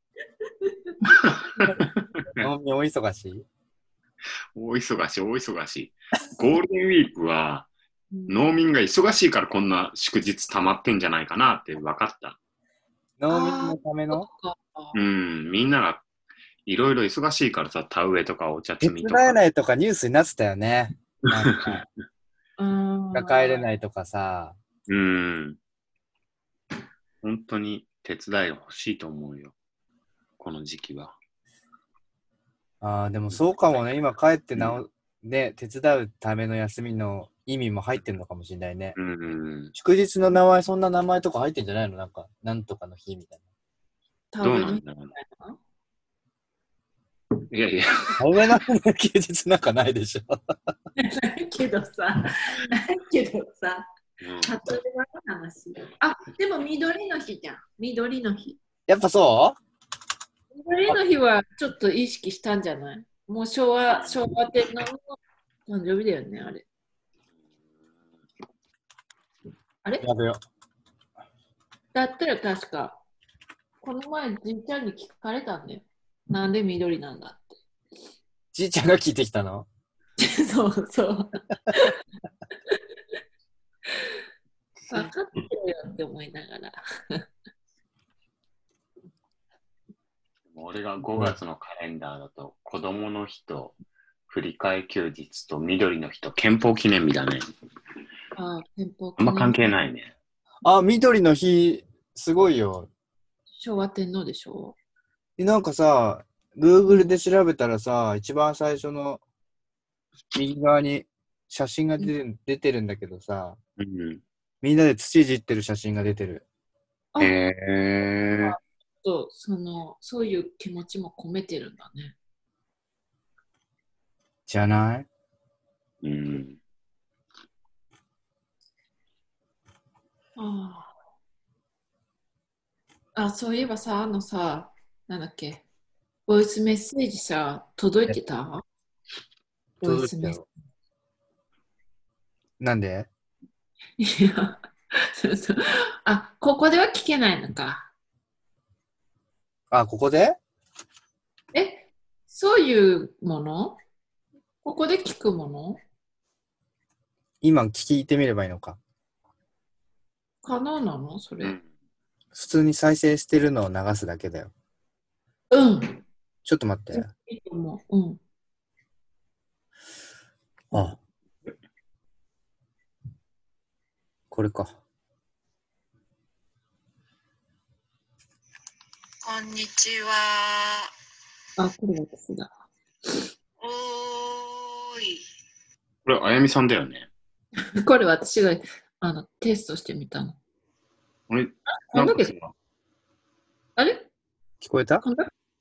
農民お忙しい大忙し、大忙し。ゴールデンウィークはうん農民が忙しいからこんな祝日溜まってんじゃないかなって分かった。農民のためのうん、みんながいろいろ忙しいからさ、田植えとかお茶手摘み伝とえか。ないとかニュースになってたよね。なんかうんが帰れないとかさ。うん。本当に手伝いが欲しいと思うよ。この時期は。ああ、でもそうかもね。今帰ってなお、ね、手伝うための休みの意味も入ってるのかもしれないね。うん。祝日の名前、そんな名前とか入ってんじゃないのなんか、なんとかの日みたい多どうな分んだろうね。いやいや、な。田植えなのに休日なんかないでしょ。 ないけどさ、ないけどさ、うん例えばの話。あ、でも緑の日じゃん。緑の日。やっぱそ緑の日はちょっと意識したんじゃないもう昭和、昭和天皇の誕生日だよね、あれ。うやべよ。だったら確か、この前じいちゃんに聞かれたんだよ。なんで緑なんだ っじいちゃんが聞いてきたのて。 そうそう。分かってるよって思いながら。俺が5月のカレンダーだと、子供の日と、振り替え休日と緑の日と憲法記念日だね。ああ、憲法あんま関係ないね。あ、緑の日、すごいよ。昭和天皇でしょえなんかさ、Google で調べたらさ、一番最初の右側に写真が出てる出てるんだけどさ、うん。みんなで土いじってる写真が出てる。あへえ。とそのそういう気持ちも込めてるんだね。じゃないうん。あああそういえばさあのさなんだっけボイスメッセージさ届いてたボイスメッセーなんでジ。いや そうそうあここでは聞けないのか。あ、ここでえそういうものここで聞くもの今聞いてみればいいのか。可能なのそれ。普通に再生してるのを流すだけだよ。うん。ちょっと待って。いいと思う。うん。あ。これか。こんにちは。あ、これ私だ。おーい。これ、あやみさんだよね。これ私があのテストしてみたの。俺、ななんんだっけかさ、あれ聞こえたこんな